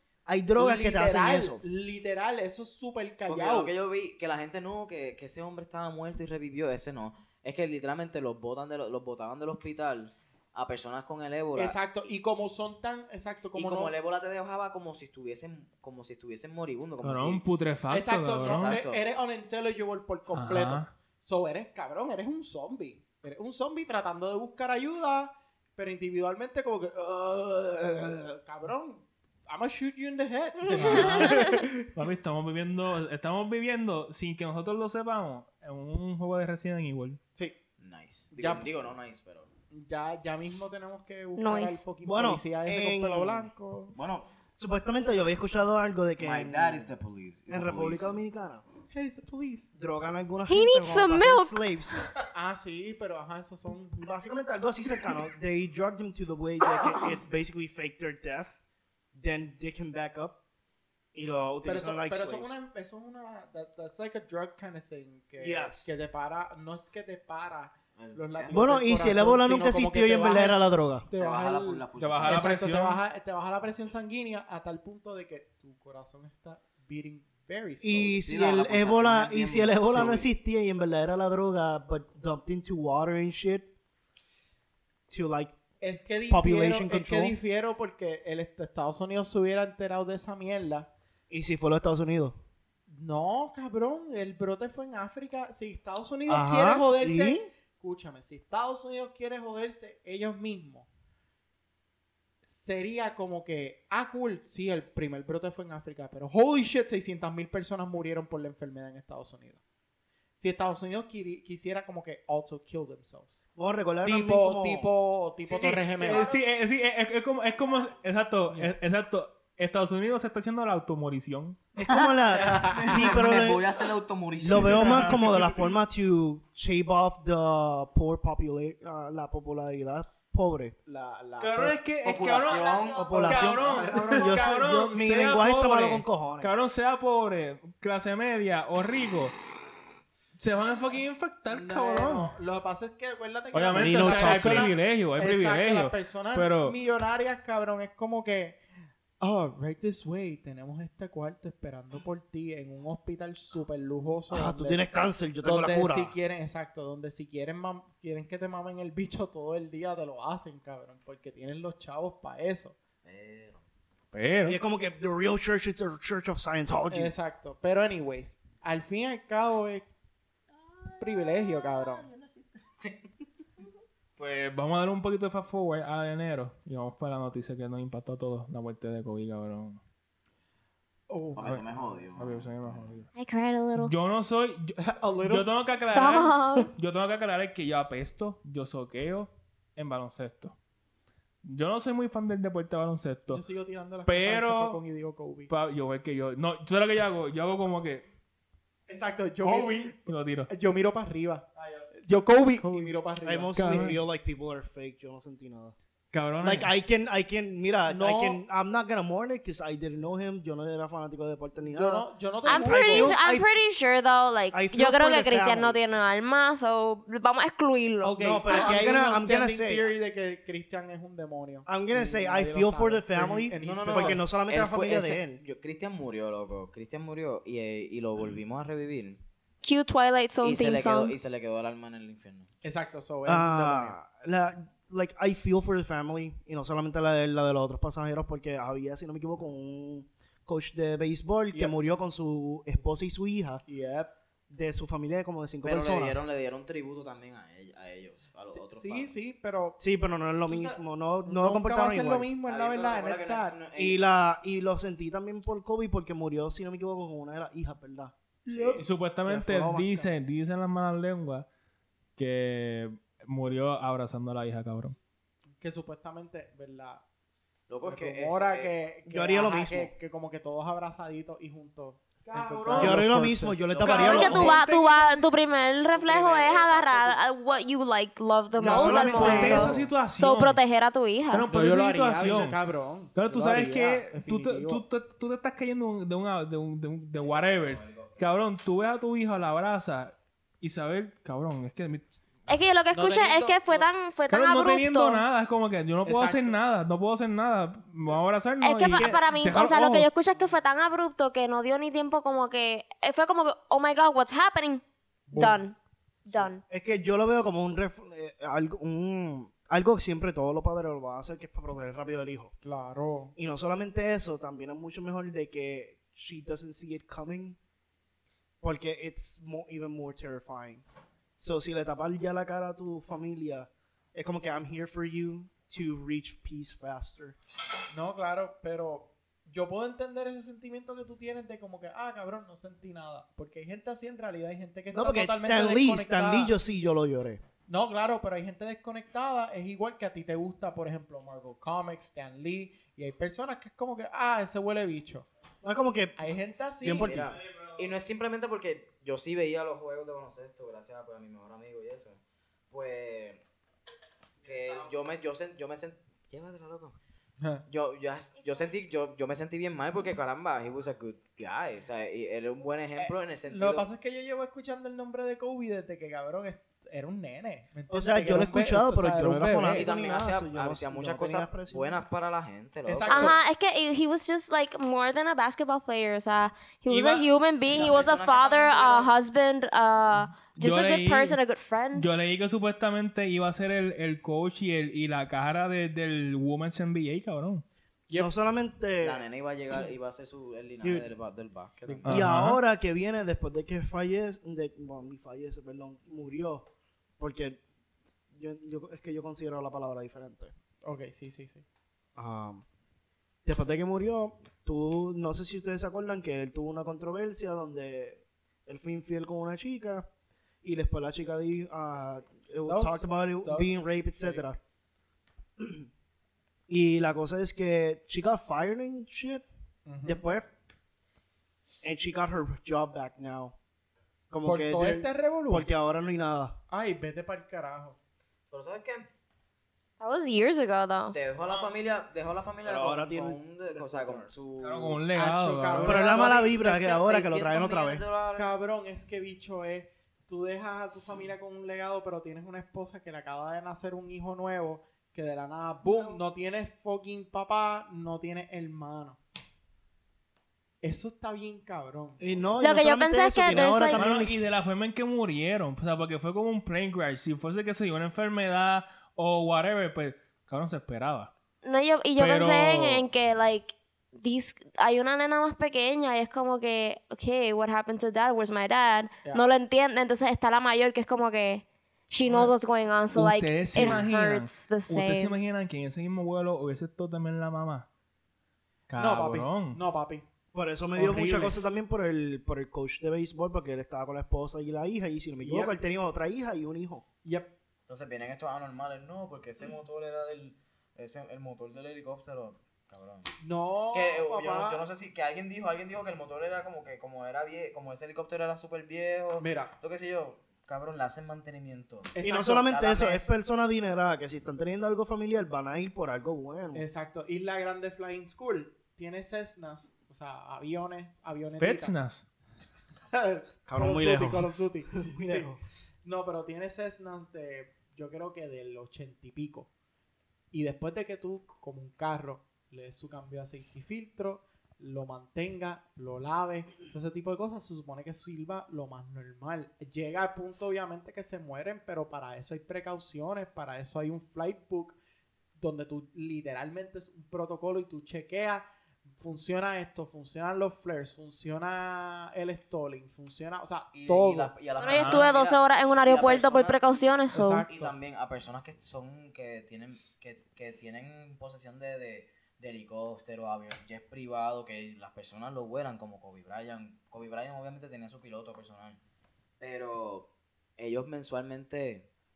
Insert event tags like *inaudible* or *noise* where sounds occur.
Hay drogas que te hacen Literal, eso. Literal, eso es súper Porque callado. lo que yo vi, que la gente no, que, que ese hombre estaba muerto y revivió, ese no. Es que literalmente los botan de lo- los botaban del hospital a personas con el ébola. Exacto, y como son tan, exacto, Y como, como no- el ébola te dejaba como si estuviesen, como si estuviesen moribundo, como Cabrón, si- putrefacto, exacto, no, cabrón. Exacto. e- eres unintelligible por completo. Ajá. So, eres cabrón, eres un zombie. Eres un zombie tratando de buscar ayuda, pero individualmente como que, "Ugh, cabrón, I'm gonna shoot you in the head. Ajá. Papi, estamos viviendo, estamos viviendo, sin que nosotros lo sepamos, en un juego de Resident Evil. Sí, Nice. Digo, Ya. digo, no nice, pero... ya, ya mismo tenemos que buscar Noise. al poquito Bueno, policía ese en- con pelo blanco. Bueno, Supuestamente yo había escuchado algo de que. my en- dad is the police. is En the República police. Dominicana. Hey, it's the police. Drogan a algunas He gente needs como some para milk. hacer slaves. Ah, sí, pero ajá, esos son... Básicamente algo así cercano. They drugged them to the way that it, it basically faked their death. Then they came back up. Y lo Pero, utilizan eso, like pero eso es slaves. una, eso es una that- that's like a drug kind of thing que, Yes. que te para, no es que te para los latidos Bueno, del y si el corazón, ébola sino nunca como que existió y te en verdad baja- era la droga. te Te baja la, el- la te baja la- exacto, te presión. baja, te baja la presión sanguínea a tal punto de que tu corazón está beating very slow. Y Sí, si la- la el pulsación ébola, es y bien si el ébola no slowly. existía y en verdad era la droga, but dumped into water and shit. To like, es que difiero, population es que control. difiero porque el est- Estados Unidos se hubiera enterado de esa mierda. y si fue los Estados Unidos. No, cabrón, el brote fue en África. Si Estados Unidos Ajá, quiere joderse, ¿y? escúchame, si Estados Unidos quiere joderse ellos mismos, sería como que, ah, cool, sí, el primer brote fue en África, pero holy shit, 600 mil personas murieron por la enfermedad en Estados Unidos. si Estados Unidos quiri- quisiera como que also kill themselves. Vamos a recordar también Tipo, como- tipo, tipo sí, Torres eh, Gemelas. sí, eh, sí, eh, es, es como, es como, exacto, es- exacto. Estados Unidos se está haciendo la automorición. Es como *laughs* la... sí, pero Me le- voy a hacer la automorición. lo veo más como de la forma to shave off the poor popula- ah, la popularidad pobre. La, la- Cabrón, es que, es que cabrón, Populación. Población. Oh, Cabrón, yo soy- cabrón, yo- mi sea lenguaje está malo pobre. con cojones. Cabrón, sea pobre, clase media o rico, se van a fucking infectar, No, cabrón. Lo que pasa es que acuérdate que Obviamente, Marino o sea, hay Chaucer. privilegio, hay Exacto, privilegio. las personas pero- millonarias, cabrón, es como que, oh, right this way, tenemos este cuarto esperando por ti en un hospital súper lujoso. Ah, tú donde- tienes cáncer, yo tengo la donde cura. si quieren, exacto, donde si quieren, mam- quieren que te mamen el bicho todo el día, te lo hacen, cabrón, porque tienen los chavos para eso. Pero, Y es como que the real church is the church of Scientology. Exacto. Pero anyways, al fin y al cabo es privilegio, cabrón. pues vamos a dar un poquito de fast forward a enero y vamos para la noticia que nos impactó a todos: la muerte de Kobe, cabrón. Oh, Papi, eso me jodió. La violación es más jodida. I cried a little. Yo no soy. Yo, *laughs* a yo little- tengo que aclarar. Stop. Yo tengo que aclarar que yo apesto, yo soqueo en baloncesto. Yo no soy muy fan del deporte de baloncesto. yo sigo tirando las Pero- cosas al zafacón y digo Kobe. Pa- yo es que yo. No, ¿tú sabes lo que yo hago? Yo hago como que. Exacto, yo miro, Kobe. Y lo tiro. yo miro para arriba. Yo Kobe, Kobe. y miro para arriba. I mostly Cabrón. feel like people are fake. Yo no sentí nada. Cabrón. Like I can, I can, mira, I No. can, I'm not gonna mourn it because I didn't know him. Yo no era fanático de deporte ni Yo nada. no, yo no te I'm juzgo. pretty, feel- su- I'm I- pretty sure though, like, I feel yo creo for que the Cristian no family. tiene alma, so vamos a excluirlo. Ok, No, pero aquí I'm hay gonna- un I'm gonna standing say- theory de que Christian es un demonio. I'm gonna Y say I nadie lo feel for the sabe. family. And he's No, no, no. Porque special. no solamente Él la fue- familia ese- de él. yo- Cristian murió, loco. Cristian murió y, eh, y lo volvimos a revivir. Cute Twilight Zone Y se, theme le quedó, song. y se le quedó el alma en el infierno. Exacto, so es un demonio. Ah, la, like I feel for the family y no solamente la de, la de los otros pasajeros porque había, si no me equivoco, un coach de béisbol que Yep. murió con su esposa y su hija Yep. de su familia de como de cinco Pero le personas. dieron, le dieron tributo también a, ella- a ellos, a los otros. Sí, padres. sí, pero Sí, pero no es lo Tú sabes, mismo, no, no lo no nunca va a comportaron ser igual. lo mismo, es Está la bien, verdad, pero en el recuerda sad. Ah, que no es- no- Y la y lo sentí también por Kobe porque murió, si no me equivoco, con una de las hijas, ¿verdad? Y supuestamente Se fue, dicen, dicen las malas lenguas que murió abrazando a la hija, cabrón. Que supuestamente, ¿verdad? Loco, Se es que rumora es- que, que- yo haría lo mismo. Que, que como que todos abrazaditos y juntos. Ah, Cabrón. Yo Los haría lo mismo, yo le taparía Cabrón, los que tú ojos. vas, tú vas, tu primer reflejo primer- es exacto, agarrar tu- a what you like, love the No, most al solamente Por esa momento. eso. situación. So proteger a tu hija. Cabrón, por yo esa lo haría, situación. ese cabrón. Claro, tú Yo lo sabes haría, que tú te, definitivo. tú, te, tú te estás cayendo un- de, una, de, un, de, un- de whatever. Cabrón, tú ves a tu hija, la abraza y saber, cabrón, es que... mi- Es que yo lo que No escuché es teniendo- que fue no- tan, fue tan Cabrón, no teniendo abrupto. nada, es como que yo no puedo hacer Exacto. nada, no puedo hacer nada. Me voy a abrazar, no. Es que y- pa- para mí, Cerrar o sea, los lo que yo ojos. escuché es que fue tan abrupto que no dio ni tiempo como que... eh, Fue como, oh my God, what's happening? Done. Done. Es que yo lo veo como un, ref- eh, algo, un- algo que siempre todos los padres lo van a hacer, que es para proteger rápido al hijo. Claro. Y no solamente eso, también es mucho mejor de que she doesn't see it coming, porque it's mo- even more terrifying. So, si le tapas ya la cara a tu familia, es como que I'm here for you to reach peace faster. No, claro, pero yo puedo entender ese sentimiento que tú tienes de como que, ah, cabrón, no sentí nada. Porque hay gente así en realidad, hay gente que está No, porque totalmente Stan Lee, Stan desconectada. Lee yo sí, yo lo lloré. No, claro, pero hay gente desconectada. Es igual que a ti te gusta, por ejemplo, Marvel Comics, Stan Lee. Y hay personas que es como que, ah, ese huele bicho. No es como que Hay gente así. Bien por ti. Mira, y no es simplemente porque yo sí veía los juegos de baloncesto gracias pues, a mi mejor amigo y eso. Pues que yo me yo, sen- yo me sentí *laughs* llévatelo loco. Yo, yo, yo sentí yo, yo me sentí bien mal porque caramba, he was a good guy, o sea, y era un buen ejemplo Eh, en el Lo sentido que pasa es que yo llevo escuchando el nombre de Kobe desde que, cabrón, es- era un nene. ¿me O entiendes? sea, Que yo lo era he un be- escuchado, o sea, pero yo no era un bebé. fanático. y también ni nada, hacía, eso yo no- hacía yo muchas no tenía cosas expresión. buenas para la gente, loco. Exacto. Ajá, es que he- he was just like more than a basketball player, o sea, he was Iba- a human being, he la was a persona que father, a también era- husband, uh, just Yo a good leí- person, a good friend. Yo leí que supuestamente iba a ser el, el coach y, el, y la cara de- del Women's NBA, cabrón. No solamente... La nena iba a llegar, iba a ser su el linaje Dude. del, ba- del básquet. también. Y Ajá. ahora que viene, después de que fallece, de, bueno, ni fallece, perdón, murió, porque yo, yo- es que yo considero la palabra diferente. Ok, sí, sí, sí. Um, después de que murió, tú, no sé si ustedes se acuerdan que él tuvo una controversia donde él fue infiel con una chica y después la chica dijo, ah, it was- talked about it that being was rape, etc. y la cosa es que she got fired and shit después. And she got her job back now. Como Por que todo de- este revolú. porque ahora no hay nada. Ay, vete para el carajo. Pero ¿sabes qué? That was years ago, though. Dejó a la familia, dejó a la familia Pero con, ahora tiene- con un de- o sea, con su... Claro, con un Acho, legado. cabrón. cabrón. Pero es la mala vibra Es que ahora que lo 600 traen otra millones vez. de dólares. Cabrón, es que bicho es. Tú dejas a tu familia con un legado, pero tienes una esposa que le acaba de nacer un hijo nuevo, que de la nada, boom, no tienes fucking papá, no tienes hermano. Eso está bien, cabrón. Y no, y Lo no que yo solamente pensé es eso, que tiene there's ahora like- también Mano, y de la forma en que murieron, o sea, porque fue como un plane crash. Si fuese que se dio una enfermedad o whatever, pues, cabrón, se esperaba. No, yo, y yo Pero- pensé en, en que, like, these, hay una nena más pequeña y es como que, okay, what happened to dad? Where's my dad? Yeah. No lo entiende. Entonces está la mayor que es como que, she knows what's going on, so, like, ¿Ustedes se it imaginan? hurts the ¿Ustedes se same. imaginan que en ese mismo vuelo hubiese estado también la mamá? No, papi. Cabrón. No, papi. Por eso me dio Horrible. mucha cosa también por el, por el coach de béisbol, porque él estaba con la esposa y la hija, y si no me equivoco, Yep. él tenía otra hija y un hijo. Yep. Entonces vienen estos anormales, no, porque ese motor era del... Ese, el motor del helicóptero, cabrón. No, Que, eh, yo, papá. no, yo no sé si que alguien dijo, alguien dijo que el motor era como que como era vie- como ese helicóptero era súper viejo, Mira. lo que sé yo, cabrón, le hacen mantenimiento. y no exacto, solamente cada eso, mes. es persona adinerada, que si están teniendo algo familiar van a ir por algo bueno. Exacto. Isla Grande Flying School tiene Cessnas, o sea, aviones, aviones. *laughs* Spetsnaz. Cabrón, muy lejos. Call of Duty. Muy Sí. lejos. No, pero tiene Cessnas de, yo creo que del ochenta y pico. Y después de que tú, como un carro, le des su cambio de aceite y filtro, lo mantenga, lo lave, todo ese tipo de cosas, se supone que sirva lo más normal. Llega al punto, obviamente, que se mueren, pero para eso hay precauciones, para eso hay un flight book, donde tú literalmente es un protocolo y tú chequeas, funciona esto, funcionan los flares, funciona el stalling, funciona, o sea, Y, y todo. la- y a Bueno, yo las personas, estuve 12 mira, horas en un aeropuerto por persona- precauciones, so. Exacto. Y también a personas que son, que tienen, que, que tienen posesión de, de, de helicóptero, avión, jet privado, que las personas lo vuelan, como Kobe Bryant. Kobe Bryant obviamente tenía su piloto personal. Pero ellos mensualmente